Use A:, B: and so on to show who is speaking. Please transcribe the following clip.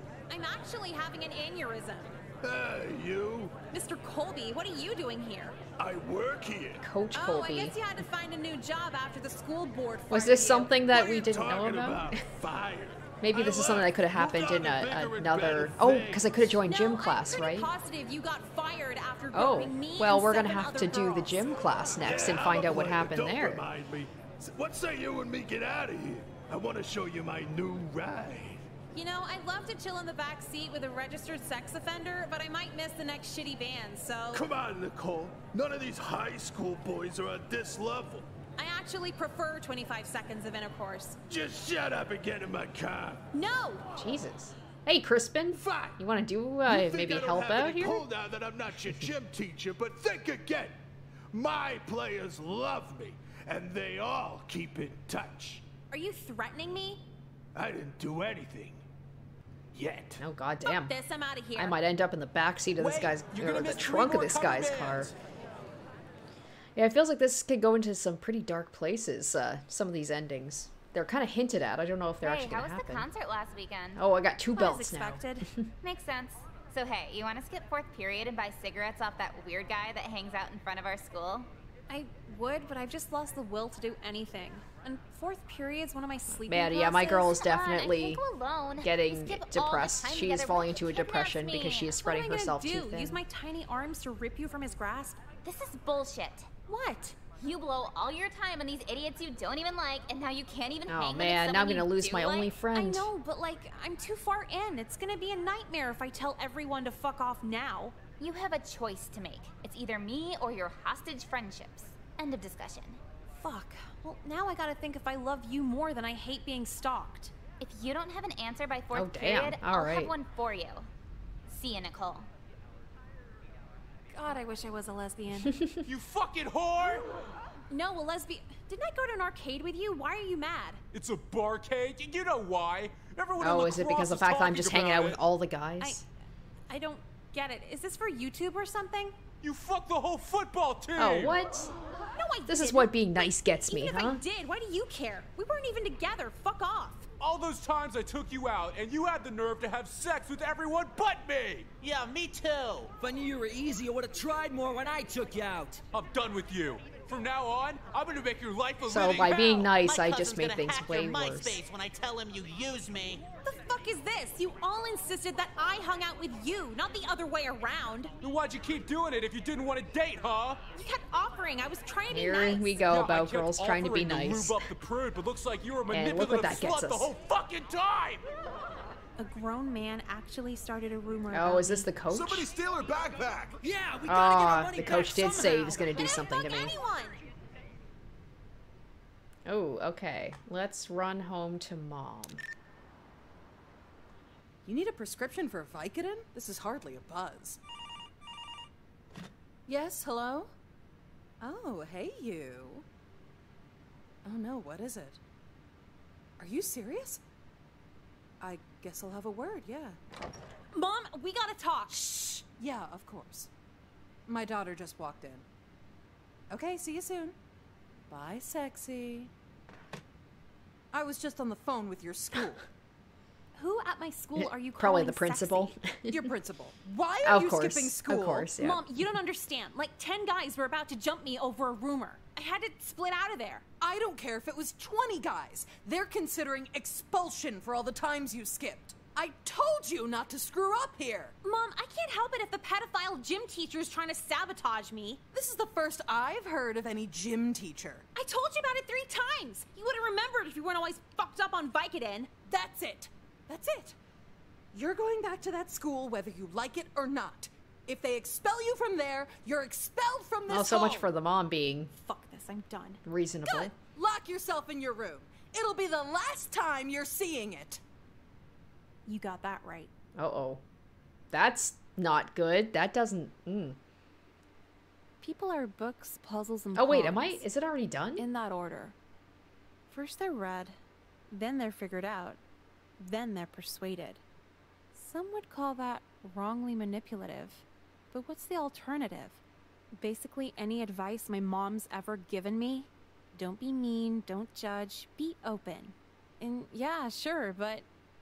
A: I'm actually having an aneurysm.
B: Hey, you.
A: Mr. Colby, what are you doing here?
B: I work here.
C: Coach
A: oh,
C: Colby.
A: I guess you had to find a new job after the school board
C: Was this something that we didn't know
B: talking
C: about?
B: Fire.
C: Maybe this is something that could have happened in a, another. Oh, because I could have joined gym class,
A: I'm
C: right?
A: positive you got fired after
C: Oh,
A: me
C: well, we're gonna have
A: other
C: to do the gym class next and find out what
B: player.
C: happened
B: Don't
C: there.
B: Remind me. What say you and me get out of here? I want to show you my new ride.
A: You know, I'd love to chill in the back seat with a registered sex offender, but I might miss the next shitty band, so
B: Come on, Nicole. None of these high school boys are at this level.
A: I actually prefer 25 seconds of intercourse.
B: Just shut up and get in my car.
A: No!
C: Jesus. Hey, Crispin. Fuck. You want to do uh,
B: You think
C: maybe
B: I don't
C: help
B: have
C: out here?
B: pull now that I'm not your gym teacher, but think again. My players love me, and they all keep in touch.
A: Are you threatening me?
B: I didn't do anything. Yet.
C: Oh god damn.
A: Fuck this, I'm out of here.
C: I might end up in the back seat of this guy's or the trunk of this
D: cover
C: guy's car. Yeah, it feels like this could go into some pretty dark places. Uh, some of these endings, they're kind of hinted at. I don't know if they're
E: Hey,
C: actually
E: how
C: gonna happen.
E: how was the concert last weekend?
C: Oh, I got two
E: As
C: belts now.
E: expected. Makes sense. So hey, you want to skip fourth period and buy cigarettes off that weird guy that hangs out in front of our school?
A: I would, but I've just lost the will to do anything. And fourth period's one of my sleeping
C: Man, yeah, my girl is
E: Come on,
C: definitely
E: alone.
C: Getting
E: skip all the
C: depressed. She is falling into a depression
E: me.
C: because she is
A: What
C: spreading
A: am I
C: herself
A: gonna
C: too thin.
A: Use my tiny arms to rip you from his grasp?
E: This is bullshit.
A: What?
E: You blow all your time on these idiots you don't even like, and now you can't even
C: Oh,
E: hang
C: man,
E: with
C: now I'm gonna
E: you
C: lose my
E: like.
C: only friend.
A: I know, but like, I'm too far in. It's gonna be a nightmare if I tell everyone to fuck off now.
E: You have a choice to make. It's either me or your hostage friendships. End of discussion.
A: Fuck. Well, now I gotta think if I love you more than I hate being stalked.
E: If you don't have an answer by fourth
C: Oh, damn.
E: period,
C: All
E: I'll
C: right.
E: have one for you. See you, Nicole.
A: God, I wish I was a lesbian.
F: You fucking whore!
A: no, a lesbian. Didn't I go to an arcade with you? Why are you mad?
F: It's a barcade. You know why? Everyone in
C: Oh, is it because of the fact that I'm just hanging
F: about
C: out with all the guys?
A: I don't get it. Is this for YouTube or something?
F: You fucked the whole football team.
C: Oh, what?
A: No, I
C: This is
A: didn't.
C: what being nice gets me,
A: Even if
C: huh?
A: I did, why do you care? We weren't even together. Fuck off.
F: All those times I took you out, and you had the nerve to have sex with everyone but me.
G: Yeah, me too.
H: If I knew you were easy, I would have tried more when I took you out.
F: I'm done with you. From now on, I'm gonna make your life a
C: So
F: living
C: by being nice,
G: My
C: I just made things way worse.
G: MySpace when I tell him you use me.
A: The fuck is this? You all insisted that I hung out with you, not the other way around.
F: Then why'd you keep doing it if you didn't want to date, huh?
A: You kept offering. I was trying to be
C: Here
A: nice.
C: we go
F: Yeah,
C: about girls trying to be nice.
F: lube up the prude, but looks like you were a
C: And
F: manipulative
C: look what that gets
F: slut the
C: us.
F: whole fucking time.
A: A grown man actually started a rumor.
C: Oh,
A: about
C: is this the coach?
I: Somebody steal her backpack.
H: Yeah, we gotta get our
C: Ah,
H: money
C: the
H: back
C: coach did say he was gonna do something to me.
A: anyone.
C: Oh, okay. Let's run home to mom.
J: You need a prescription for Vicodin? This is hardly a buzz. Yes, hello? Oh, hey, you. Oh no, what is it? Are you serious? I guess I'll have a word, yeah.
A: Mom, we gotta talk.
J: Shh! Yeah, of course. My daughter just walked in. Okay, see you soon. Bye, sexy. I was just on the phone with your school.
A: Who at my school are you calling?
C: Probably the principal.
A: sexy?
J: your principal. Why are
C: Of
J: you
C: course,
J: skipping
C: of
J: school?
C: course. Yeah.
A: Mom, you don't understand. Like 10 guys were about to jump me over a rumor. I had to split out of there.
J: I don't care if it was 20 guys. They're considering expulsion for all the times you skipped. I told you not to screw up here.
A: Mom, I can't help it if the pedophile gym teacher is trying to sabotage me.
J: This is the first I've heard of any gym teacher.
A: I told you about it three times. You would have remembered if you weren't always fucked up on Vicodin.
J: That's it. That's it. You're going back to that school whether you like it or not. If they expel you from there, you're expelled from this
C: Oh, so much for the mom being
A: Fuck this, I'm done.
C: reasonable.
J: Good. Lock yourself in your room. It'll be the last time you're seeing it.
A: You got that right.
C: Uh oh. That's not good. That doesn't. Mm.
A: People are books, puzzles, and
C: Oh, wait, am I. Is it already done?
A: In that order. First they're read, Then they're figured out. Then they're persuaded. Some would call that wrongly manipulative. But what's the alternative? Basically, any advice my mom's ever given me? Don't be mean, don't judge, be open. And yeah, sure, but